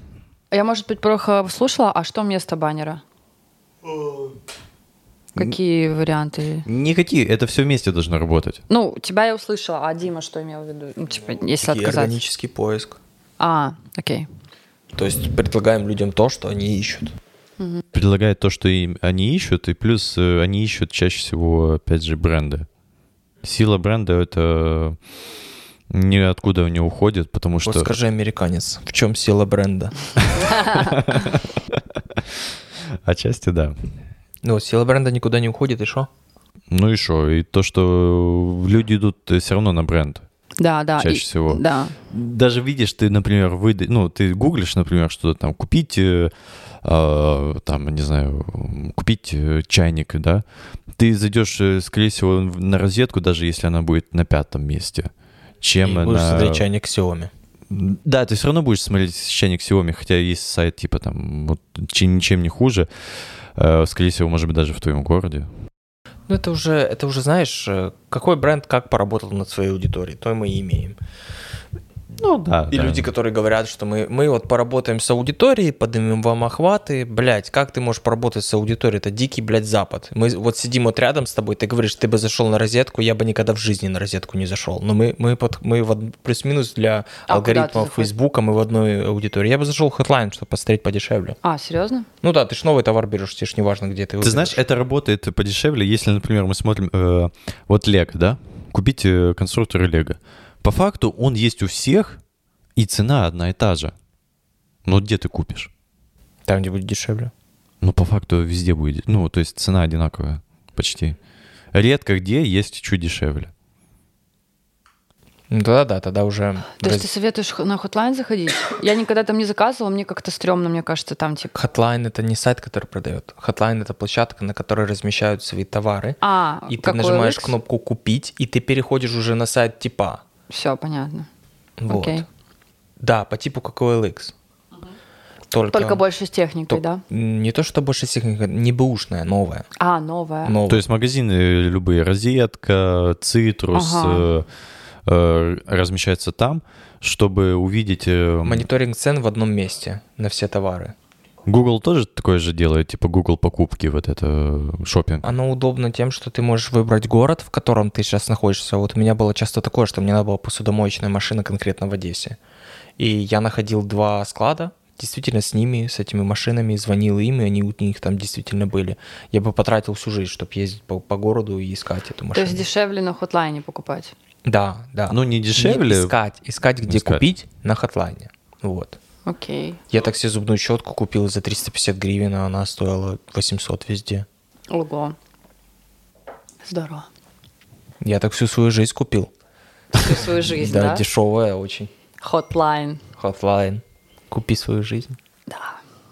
А Я, может быть, плохо слушала, а что вместо баннера? Э, Какие варианты? Никакие, это все вместе должно работать. Ну, тебя я услышала, а Дима что имел в виду? Ну, типа, если Такие отказать. органический поиск. А, окей. То есть предлагаем людям то, что они ищут. Предлагает то, что им они ищут, и плюс э, они ищут чаще всего, опять же, бренды. Сила бренда — это ниоткуда не уходит, потому что... Вот скажи, американец, в чем сила бренда? Отчасти да. Ну, вот сила бренда никуда не уходит, и что? Ну и что? И то, что люди идут все равно на бренд. Да, да. Чаще всего. Да. Даже видишь, ты, например, выда... ну, ты гуглишь, например, что-то там купить, э, э, там, не знаю, м, купить э, чайник, да, ты зайдешь, э, скорее всего, в- на розетку, даже если она будет на пятом месте, чем И на... будешь смотреть чайник Xiaomi. Да, ты все равно будешь смотреть чайник Xiaomi, хотя есть сайт, типа, там, вот, чи- ничем не хуже, Э, скорее всего, может быть, даже в твоем городе. Ну, это уже, это уже, знаешь, э, какой бренд как поработал над своей аудиторией, то мы и имеем. Ну, да. И люди, которые говорят, что мы, мы вот поработаем с аудиторией, поднимем вам охваты, блядь, как ты можешь поработать с аудиторией? Это дикий, блядь, запад. Мы вот сидим вот рядом с тобой, ты говоришь, ты бы зашел на розетку, я бы никогда в жизни на розетку не зашел. Но мы, мы, под, мы в од- плюс-минус для А куда ты алгоритмов заходишь? Фейсбука, мы в одной аудитории. Я бы зашел в Headline, чтобы посмотреть подешевле. А, серьезно? Ну да, ты ж новый товар берешь, тебе ж неважно, где ты его Ты знаешь, э берешь. это работает подешевле, если, например, мы смотрим э, вот Лего, да? Купить э, конструктор Лего. По факту он есть у всех, и цена одна и та же. Но где ты купишь? Там, где будет дешевле. Ну, по факту везде будет. Ну, то есть цена одинаковая почти. Редко где есть чуть дешевле. Ну да-да, тогда уже... То раз- есть ты советуешь х- на хотлайн заходить? Я никогда там не заказывала, мне как-то стрёмно, мне кажется, там типа... Хотлайн это не сайт, который продает. Хотлайн это площадка, на которой размещают свои товары. А, И ты нажимаешь кнопку купить, и ты переходишь уже на сайт типа. Все, понятно. Вот. Окей. Да, по типу как OLX. Только, Только больше с техникой, то- да? Не то, что больше техника, не бэушная, новая. А, новая. новая. То есть магазины любые, розетка, цитрус, Ага. э, э, размещаются там, чтобы увидеть... э, Мониторинг цен в одном месте на все товары. Google тоже такое же делает, типа Google покупки, вот это э, шопинг. Оно удобно тем, что ты можешь выбрать город, в котором ты сейчас находишься. Вот у меня было часто такое, что мне надо была посудомоечная машина конкретно в Одессе. И я находил два склада, действительно с ними, с этими машинами, звонил им, и они у них там действительно были. Я бы потратил всю жизнь, чтобы ездить по, по городу и искать эту То машину. есть дешевле на хотлайне покупать. Да, да. Ну, не дешевле. Не искать, искать, где Искать. купить на хотлайне. Вот. Окей. Я так себе зубную щетку купил за 350 гривен, а она стоила 800 везде. Ого. Здорово. Я так всю свою жизнь купил. Всю свою жизнь, да, да? дешевая очень. Хотлайн. Хотлайн. Купи свою жизнь. Да.